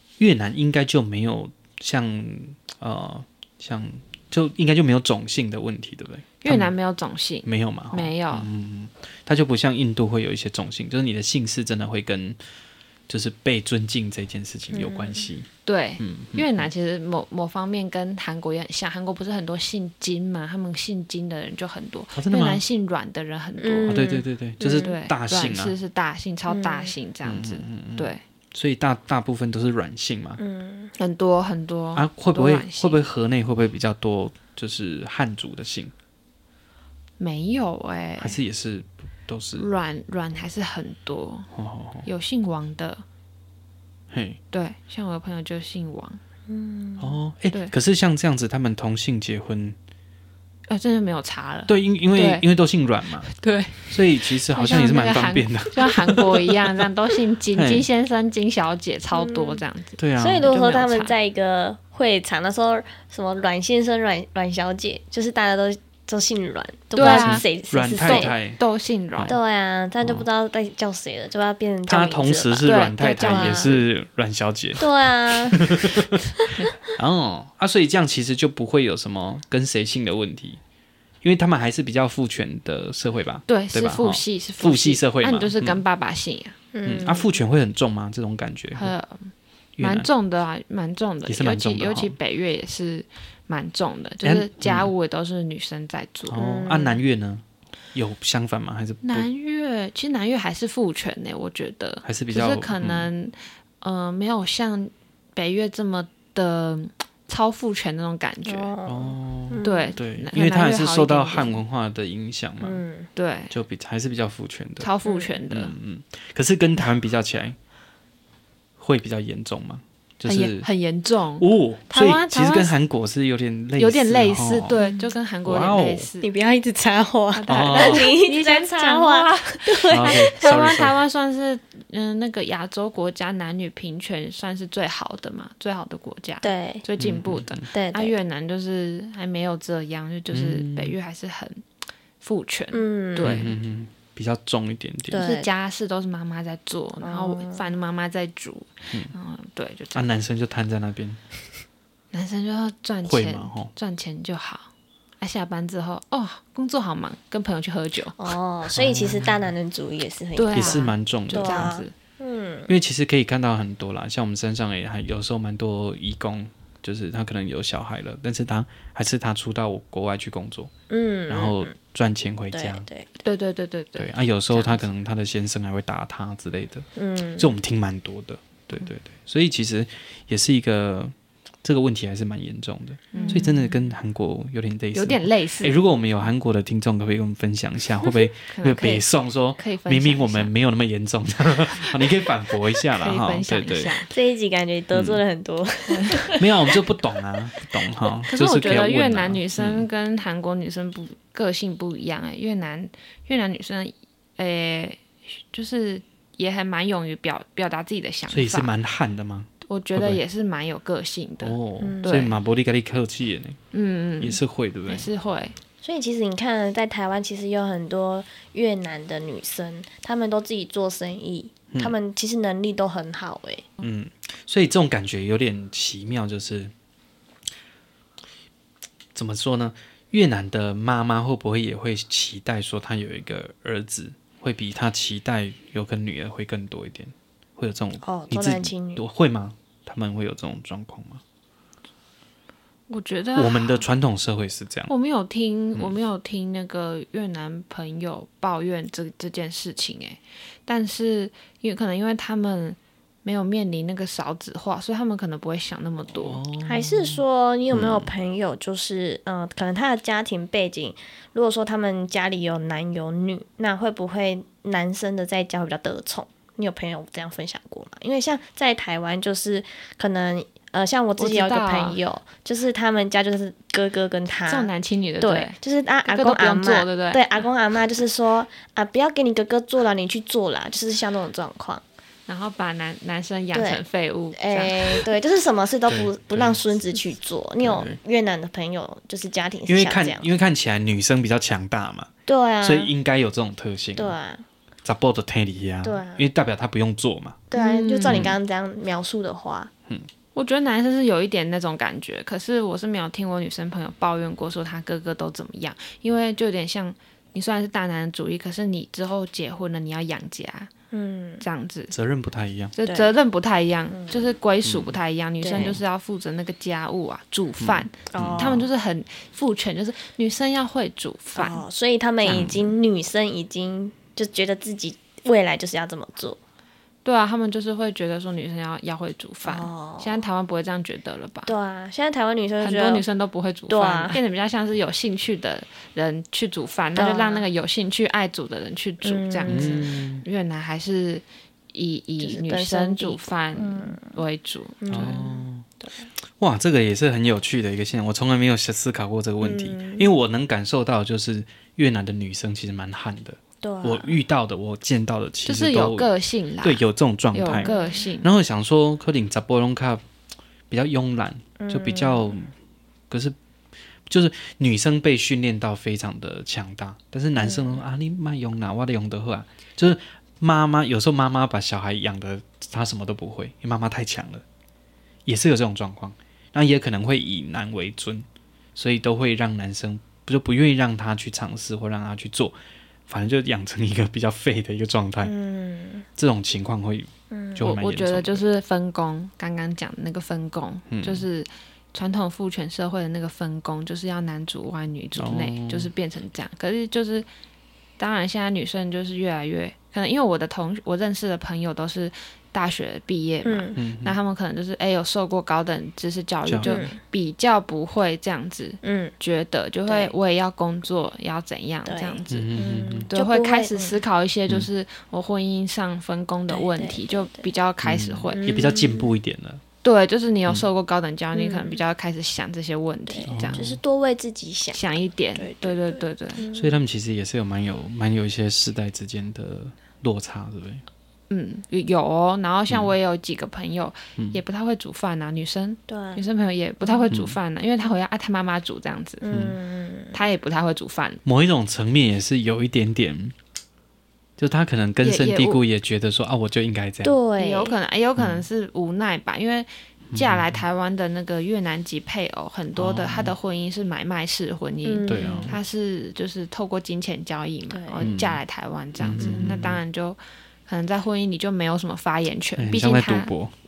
越南应该就没有像呃像就应该就没有种姓的问题，对不对？越南没有种姓，没有嘛，没有，它就不像印度会有一些种姓，就是你的姓氏真的会跟就是被尊敬这件事情有关系。对，嗯越南其实某某方面跟韩国也很像，韩国不是很多姓金嘛，他们姓金的人就很多，哦真的越吗南姓阮的人很多，嗯啊，对对对对，就是对，大姓阮啊，嗯氏是大姓，超大姓这样子，对，所以大大部分都是软姓嘛。很多很多啊，会不会嗯很多软会姓不会河内会不会比较多就是汉族的姓，没有哎、还是也是都是？阮阮还是很多，哦哦，哦有姓王的，嘿，对，像我的朋友就姓王，哦，哎嗯对，可是像这样子，他们同姓结婚，呃，真的没有查了，对，因因为对因为都姓阮嘛， 对，所以其实好像也是蛮方便的。就像韩国一样，这样都姓金嘿，金先生、金小姐，超多这样子，对啊，所以如果说就没有他们差在一个会场的时候，什么阮先生、阮阮小姐，就是大家都都姓阮，都不知对啊道是谁谁阮是太谁。太，都姓阮，对啊，但就不知道在叫谁了，就要变成叫她名字同时了吧是阮太对对太，啊也是阮小姐。对啊，哦啊，所以这样其实就不会有什么跟谁姓的问题，因为他们还是比较父权的社会吧。对，对是吧父哈系，是父系社会那你嘛就是嗯跟爸爸姓呀， 嗯，啊，父权会很重吗？这种感觉，呃，嗯越南蛮重的啊，蛮重的，也是蛮重的尤其尤其哈北越也是蛮重的，就哎是家务也都是女生在做。哦啊，南越呢有相反吗？还是不嗯南越其实南越还是父权呢、我觉得，还是比只较嗯是可能、呃没有像北越这么的嗯超父权那种感觉。哦，对对南，因为他还南越是好一受到点点嗯汉文化的影响嘛，嗯对就比还是比较父权的。超父权的，嗯可是跟台湾比较起来，会比较严重吗？就很是严很严重，哦，哎台所以湾其实台湾跟是韩国是有点类似，啊有点类似，哦。对，就跟韩国有哇哦点类似。 不要一直插话，哦你一直在插话， 台湾 OK，sorry，sorry 台湾算是嗯那个亚洲国家男女平权算是最好的嘛，最好的国家，对最进步嗯的。对那、对，越南就是还没有这样，就就是北越还是很父权，嗯，对，嗯嗯，比较重一点点。就是对家事都是妈妈在做，然后哦饭妈妈在煮，嗯，对，就这啊，样。男生就瘫在那边，男生就要赚会钱吗？，吼，赚钱就好。啊，下班之后哦，工作好忙，跟朋友去喝酒，哦，所以其实大男人主义也是很对、啊，也是蛮重的就这。样对子。因为其实可以看到很多啦，像我们身上也还有时候蛮多义工，就是他可能有小孩了，但是他还是他出到国外去工作，嗯，然后赚钱回对家。对，对对对对对对啊，有时候他可能他的先生还会打他之类的，嗯这我们听蛮多的。对对对，所以其实也是一个这个问题还是蛮严重的，所以真的跟韩国有点类似。嗯有点类哎、似，如果我们有韩国的听众，可不可以跟我们分享一下，会不 会会可能可以北宋说可以分享明一下明我们没有那么严重 好你可以反驳一下啦可以哈分，对享一哎对下，。这一集感觉得罪了很多，没有我们就不懂啊，不懂 哈，可就是我可觉以要得问啊越南女生嗯跟韩国女生不个性不一样哎、越南越南女生，诶、就是也还蛮勇于表表达自己的想所以是法，蛮悍的吗？我觉会得不会也是蛮有个性的，哦，对所以马伯利跟你客气耶呢，嗯也嗯，是会对不对也？是会，所以其实你看，在台湾其实有很多越南的女生，她们都自己做生意，她们其实能力都很好欸诶、嗯，所以这种感觉有点奇妙，就是怎么说呢？越南的妈妈会不会也会期待说，她有一个儿子，会比她期待有个女儿会更多一点？会有这种哦，你重自男轻女，我会吗？他们会有这种状况吗？我觉嗯得我们的传统嗯社会是这样，我没有听，我没有听那个越南朋友抱怨这这件事情诶，但是因为可能因为他们没有面临那个少子化，所以他们可能不会想那么多。哦还是说你有没有朋友，就是嗯、呃可能他的家庭背景，如果说他们家里有男有女，那会不会男生的在家会比较得宠？你有朋友这样分享过吗？因为像在台湾，就是可能呃，像我自己有一个我知道啊朋友，就是他们家就是哥哥跟他重男轻女的，对，就是阿阿哥公都不阿用做妈，对不对阿公阿妈就是说啊，不要给你哥哥做了，你去做啦，就是像这种状况。然后把男男生养对成废物，哎、哎，对，就是什么事都不对不对让孙子去做。你有对越南的朋友，就是家庭因是为像这样看，因为看起来女生比较强大嘛，对啊，所以应该有这种特性。对啊，咋报的天理呀？对啊因为代表她不用做嘛。对啊，嗯就照你刚刚这样描述的话，我觉得男生是有一点那种感觉，可是我是没有听我女生朋友抱怨过说他哥哥都怎么样，因为就有点像你虽然是大男人主义，可是你之后结婚了，你要养家嗯，这样子。责任不太一样。就对嗯责任不太一样，就是归属不太一样。女生对就是要负责那个家务啊，煮饭，哦他们就是很父权，就是女生要会煮饭。哦，所以他们已经女生已经就觉得自己未来就是要这么做。对啊，他们就是会觉得说女生要要会煮饭。哦现在台湾不会这样觉得了吧？对啊，现在台湾女生就很觉多得女生都不会煮对饭，啊变得比较像是有兴趣的人去煮饭，对啊那就让那个有兴趣爱煮的人去煮嗯这样子。越南还是以就是以根女深生蒂煮饭嗯为主，哦，哇，这个也是很有趣的一个现象，我从来没有思思考过这个问题，嗯因为我能感受到，就是越南的女生其实蛮悍的，对啊，我遇到的，我见到的，其就实是都有个性啦，对有这种状有态。个性。然后想说，柯林扎波隆卡比较慵懒，嗯就比较，可是就是女生被训练到非常的强大，但是男嗯生、啊，你妈慵懒，我的用的话，就是妈妈有时候妈妈把小孩养的他什么都不会，因为妈妈太强了，也是有这种状况。那也可能会以男为尊，所以都会让男生不就不愿意让他去尝试或让他去做，反正就养成一个比较废的一个状态。嗯，这种情况会。就会我蛮嗯我严觉重的得嗯就是分工，刚刚讲的那个分工，就是传统父权社会的那个分工，就是要男主外女主内，哦就是变成这样。可是就是，当然现在女生就是越来越可能，因为我的同我认识的朋友都是大学毕业嘛，嗯那他们可能就是哎有受过高等知识教育，教育就比较不会这样子嗯觉得，就对会我也要工作，也要怎样对这样子。嗯嗯嗯嗯，对，就会不开始嗯思考一些就是我婚姻上分工的对问对题，对就比较开始会。嗯也比较嗯进步一点了。对，就是你有受过高等教育，你可能嗯比较开始想这些问题，哦这样就是多为自己想。想一点。对对对对对，所以他们其实也是有蛮有蛮有一些世代之间的落差，对不对？嗯，有哦。然后像嗯我也有几个朋友也不太会煮饭呐，女生对啊女，生朋友也嗯不太会煮饭呐，因为她回家啊，她妈妈煮这样子，嗯，她也不太会煮饭。某一种层面也是有一点点，就他可能根深蒂固，也觉得说啊，我就应该这样。对，有可能，也有可能是无奈吧，因为嫁嗯来台湾的那个越南籍配偶，很多哦的她的婚姻是买卖式婚姻，嗯对啊，他是就是透过金钱交易嘛对，然后嫁来嗯台湾这样子，那当然就可能在婚姻里就没有什么发言权，很毕嗯像竟在赌他博，